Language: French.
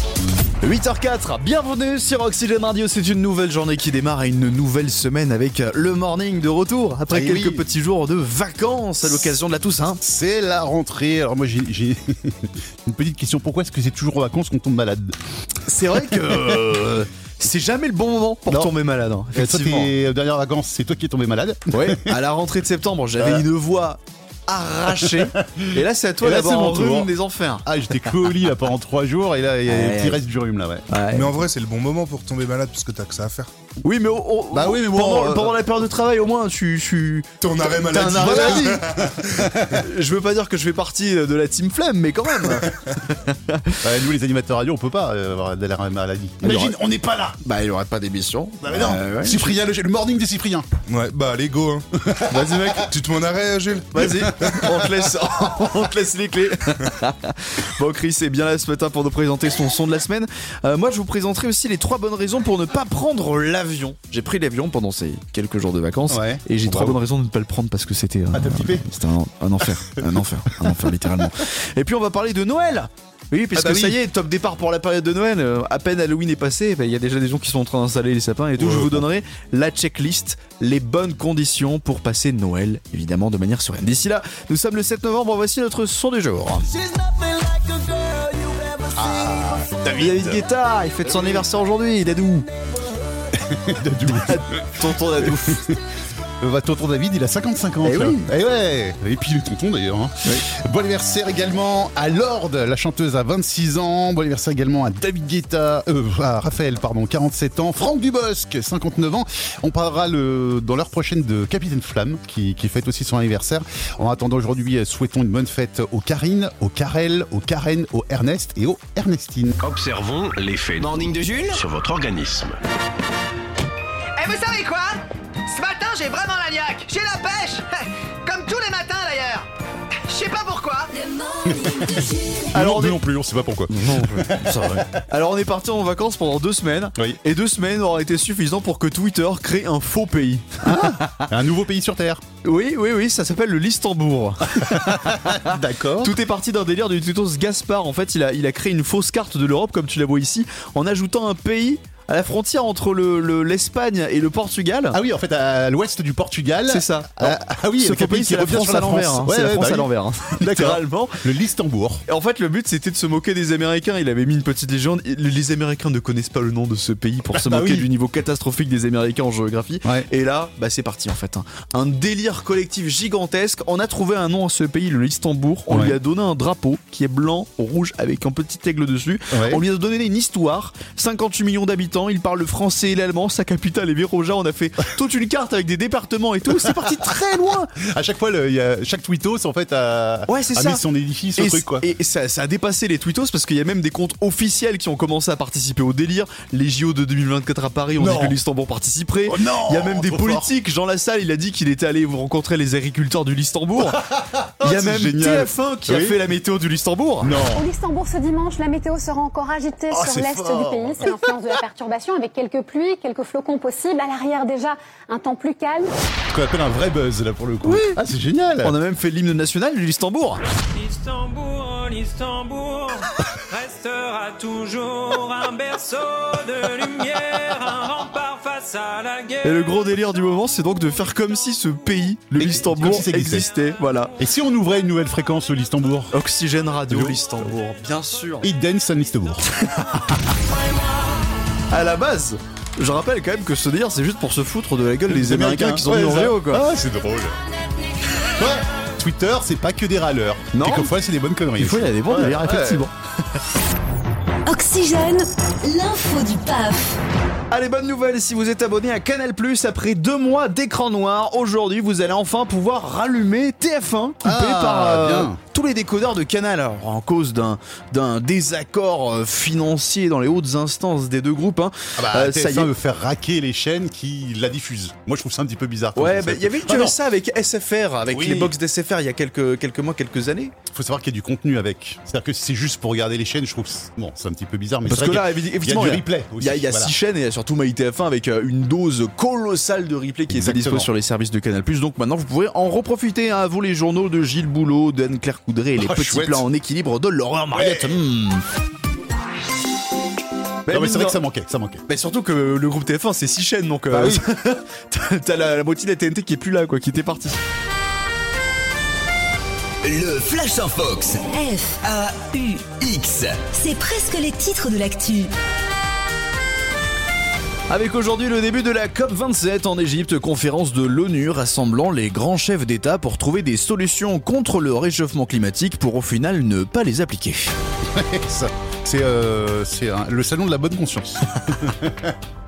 8h04, bienvenue sur Oxygène Radio, c'est une nouvelle journée qui démarre et une nouvelle semaine avec le morning de retour après Eh quelques oui. petits jours de vacances à l'occasion de la Toussaint. C'est la rentrée. Alors moi j'ai- j'ai une petite question. Pourquoi est-ce que c'est toujours en vacances qu'on tombe malade Euh, C'est vrai que euh, c'est jamais le bon moment pour Non. tomber malade, hein, Et Toi, effectivement. tes dernières vacances, c'est toi qui es tombé malade. Ouais, à la rentrée de septembre, j'avais Voilà. une voix arrachée et là c'est à toi Et là, d'avoir c'est mon un rhume tour. des enfers. Ah j'étais cloué au lit là pendant trois jours et là il y a Ouais. un petit reste du rhume là ouais. Ouais. Mais en vrai, c'est le bon moment pour tomber malade parce que t'as que ça à faire. Oui, mais, au- au- Bah oui, mais bon, pendant, euh, pendant la période de travail, au moins, tu. tu... Ton arrêt T'as un maladie. arrêt maladie. Je veux pas dire que je fais partie de la team flemme, mais quand même. Bah, nous les animateurs radio on peut pas euh, avoir de la maladie. Imagine, on n'est pas là. Bah, il aurait pas d'émission. Bah mais non. Euh, ouais. Cyprien, le, le morning des Cyprien. Ouais, bah allez go. Hein. Vas-y, mec. tu te mon arrêt, euh, Jules Vas-y, on te laisse, on te laisse les clés. bon, Chris est bien là ce matin pour nous présenter son son de la semaine. Euh, moi, je vous présenterai aussi les trois bonnes raisons pour ne pas prendre l'avion. J'ai pris l'avion pendant ces quelques jours de vacances Ouais. et j'ai Bravo. trois bonnes raisons de ne pas le prendre parce que c'était. euh, Ah, t'as flippé c'était un, un enfer, un enfer, un enfer littéralement. Et puis on va parler de Noël. Oui, parce Ah bah que ça oui. y est, top départ pour la période de Noël. Euh, à peine Halloween est passé, bah, il y a déjà des gens qui sont en train d'installer les sapins et tout. Ouais. Je vous donnerai la checklist, les bonnes conditions pour passer Noël, évidemment, de manière sereine. D'ici là, nous sommes le 7 novembre, voici notre son du jour. David, Guetta, il fête son anniversaire aujourd'hui, Dadou. Dadou. Tonton Dadou. Euh, bah, tonton David, il a 55 ans. Eh frère. oui. Eh ouais. Et puis le tonton d'ailleurs. hein. Bon anniversaire également à Lorde, la chanteuse à 26 ans. Bon anniversaire également à David Guetta, euh, à Raphaël, pardon, 47 ans. Franck Dubosc, 59 ans. On parlera le, dans l'heure prochaine de Capitaine Flamme, qui, qui fête aussi son anniversaire. En attendant aujourd'hui, euh, souhaitons une bonne fête aux Karine, aux Karel, aux Karen, aux Ernest et aux Ernestine. Observons l'effet Morning de Jules sur votre organisme. Eh, vous savez quoi Ce matin, j'ai vraiment la niaque. J'ai la pêche. Comme tous les matins, d'ailleurs. Je sais pas pourquoi. Le morning de Jules. Alors, on est- plus, on sait pas pourquoi. Alors on est parti en vacances pendant deux semaines. Oui. Et deux semaines auraient été suffisant pour que Twitter crée un faux pays. Ah. Un nouveau pays sur Terre. Oui, oui, oui, ça s'appelle le Listembourg. Ah. D'accord. Tout est parti d'un délire du tutos Gaspard. En fait, il a, il a créé une fausse carte de l'Europe, comme tu la vois ici, en ajoutant un pays à la frontière entre le- le- l'Espagne et le Portugal. Ah oui, en fait, à l'ouest du Portugal. C'est ça. Ah, ah oui, Ce avec un faux pays, pays qui c'est la revient sur France à la France. l'envers. hein. Ouais, c'est la ouais, France bah à oui. l'envers. hein. D'accord. Littéralement. Le Listembourg. Et En fait, le but c'était de se moquer des Américains. Il avait mis une petite légende. Les Américains ne connaissent pas le nom de ce pays pour se Bah moquer oui. du niveau catastrophique des Américains en géographie. Ouais. Et là, bah, c'est parti en fait. hein. Un délire collectif gigantesque. On a trouvé un nom à ce pays, le Listembourg. On Ouais. lui a donné un drapeau qui est blanc, rouge, avec un petit aigle dessus. Ouais. On lui a donné une histoire. 58 millions d'habitants. Il parle le français et l'allemand. Sa capitale est Viroja. On a fait toute une carte avec des départements et tout. C'est parti très loin. À chaque fois, le- il y a- chaque tweetos en fait a, Ouais, c'est a ça. mis son édifice, Et, son truc quoi. et ça, ça a dépassé les tweetos parce qu'il y a même des comptes officiels qui ont commencé à participer au délire. Les JO de 2024 à Paris ont Non. dit que Listembourg participerait. Oh non, il y a même des trop fort. politiques. Jean Lassalle, il a dit qu'il était allé rencontrer les agriculteurs du Listembourg. il y a Oh, c'est même génial. TF1 qui a Oui. fait la météo du Listembourg. Au Luxembourg ce dimanche, la météo sera encore agitée Oh, c'est sur l'est fort. du pays. C'est l'influence de la perturbation avec quelques pluies, quelques flocons possibles. À l'arrière déjà, un temps plus calme. Ce qu'on appelle un vrai buzz là pour le coup. Ah, c'est génial. On a même fait l'hymne national du Listembourg. Istanbul, Istanbul restera toujours un berceau de lumière, un rempart face à la guerre. Et le gros délire du moment, c'est donc de faire comme si ce pays, le Et- Listembourg, comme si ça existait. existait. Voilà. Et si on ouvrait une nouvelle fréquence au Listembourg Oxygène Radio Le- Listembourg, bien sûr. It Dance on Listembourg. À la base, je rappelle quand même que ce délire, c'est juste pour se foutre de la gueule des Les Américains qui sont ouais, venus en ça. VO, quoi. Ah, c'est drôle. Ouais. Twitter, c'est pas que des râleurs. Non. Quelquefois, c'est des bonnes conneries. Des fois, il y a des bons Ouais, délires, ouais. effectivement. Oxygène, l'info du PAF. Allez, bonne nouvelle si vous êtes abonné à Canal après deux mois d'écran noir. Aujourd'hui, vous allez enfin pouvoir rallumer TF1, coupé Ah, par euh, bien. tous les décodeurs de Canal, alors, en cause d'un d'un désaccord euh, financier dans les hautes instances des deux groupes. hein. Ah bah, Euh, TF1 veut faire raquer les chaînes qui la diffusent. Moi, je trouve ça un petit peu bizarre. comme Ouais, concept. bah, il y avait tu Ah avais non, ça avec SFR, avec Oui. les box d'SFR il y a quelques, quelques mois, quelques années. faut savoir qu'il y a du contenu avec. C'est-à-dire que si c'est juste pour regarder les chaînes, je trouve. que c'est- Bon, c'est un petit peu bizarre, mais Parce c'est que vrai là, qu'il y a- effectivement, il y a du replay Il y a, il y a aussi, voilà. six chaînes et il y a surtout MyTF1 avec euh, une dose colossale de replay qui est Exactement. dispo sur les services de Canal+. Donc maintenant, vous pouvez en reprofiter hein, à vous les journaux de Gilles Boulot, d'Anne-Claire Coudray et les Ah, petits chouette. plats en équilibre de Laurent Mariette. Hmm. Non, mais c'est vrai non. que ça manquait, ça manquait. Mais surtout que le groupe TF1 c'est six chaînes donc euh, t'as- t'as la, la moitié de la TNT qui est plus là quoi, qui était partie. Le Flash en Fox. F, F-A-U-X. c'est presque les titres de l'actu. Avec aujourd'hui le début de la COP27 en Égypte, conférence de l'ONU rassemblant les grands chefs d'État pour trouver des solutions contre le réchauffement climatique pour au final ne pas les appliquer. Ça, C'est euh, c'est un- le salon de la bonne conscience.